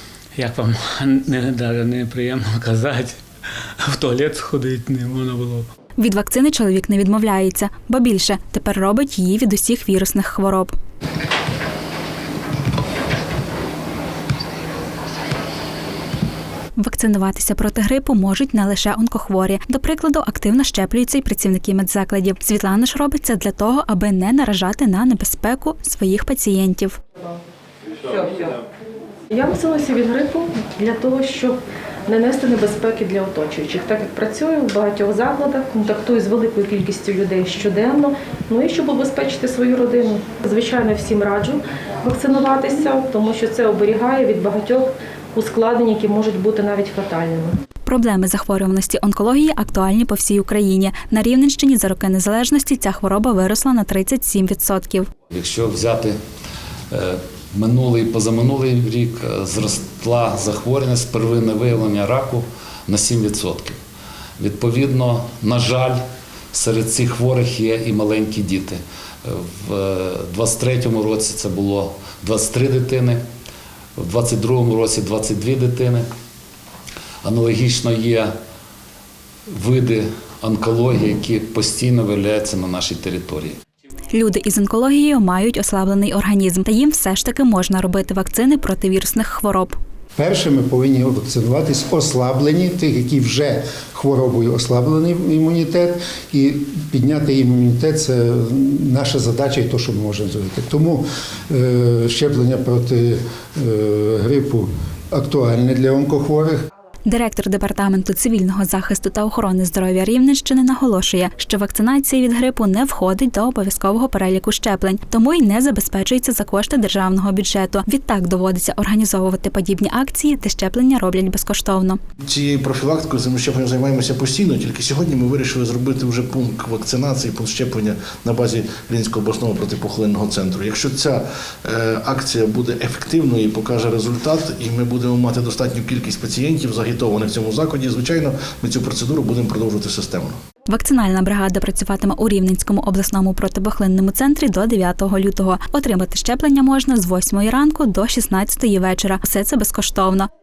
як вам не, неприємно казати, в туалет сходити не можна було. Від вакцини чоловік не відмовляється, бо більше тепер робить її від усіх вірусних хвороб. Вакцинуватися проти грипу можуть не лише онкохворі. До прикладу, активно щеплюються й працівники медзакладів. Світлана ж робить це для того, аби не наражати на небезпеку своїх пацієнтів. Я вакцинуюся від грипу для того, щоб не нести небезпеки для оточуючих. Так як працюю в багатьох закладах, контактую з великою кількістю людей щоденно, ну і щоб убезпечити свою родину. Звичайно, всім раджу вакцинуватися, тому що це оберігає від багатьох ускладнень, які можуть бути навіть фатальними. Проблеми захворюваності онкології актуальні по всій Україні. На Рівненщині за роки незалежності ця хвороба виросла на 37%. Якщо взяти е, минулий і позаминулий рік, е, зросла захворюваність первинне виявлення раку на 7%. Відповідно, на жаль, серед цих хворих є і маленькі діти. Е, В 23-му році це було 23 дитини, в 22-му році 22 дитини. Аналогічно є види онкології, які постійно виявляються на нашій території. Люди із онкологією мають ослаблений організм, та їм все ж таки можна робити вакцини проти вірусних хвороб. Перше, ми повинні вакцинуватись ослаблені, тих, які вже хворобою ослаблений імунітет, і підняти імунітет це наша задача і те, що ми можемо зробити. Тому е, щеплення проти е, грипу актуальне для онкохворих. Директор департаменту цивільного захисту та охорони здоров'я Рівненщини наголошує, що вакцинація від грипу не входить до обов'язкового переліку щеплень, тому й не забезпечується за кошти державного бюджету. Відтак доводиться організовувати подібні акції, де щеплення роблять безкоштовно. Цією профілактикою цим щепленням займаємося постійно. Тільки сьогодні ми вирішили зробити вже пункт вакцинації, пункт щеплення на базі Рівненського обласного протипухлинного центру. Якщо ця е, акція буде ефективною і покаже результат, і ми будемо мати достатню кількість пацієнтів загітованих в цьому закладі, звичайно, ми цю процедуру будемо продовжувати системно. Вакцинальна бригада працюватиме у Рівненському обласному протибахлинному центрі до 9 лютого. Отримати щеплення можна з 8 ранку до 16 вечора. Все це безкоштовно.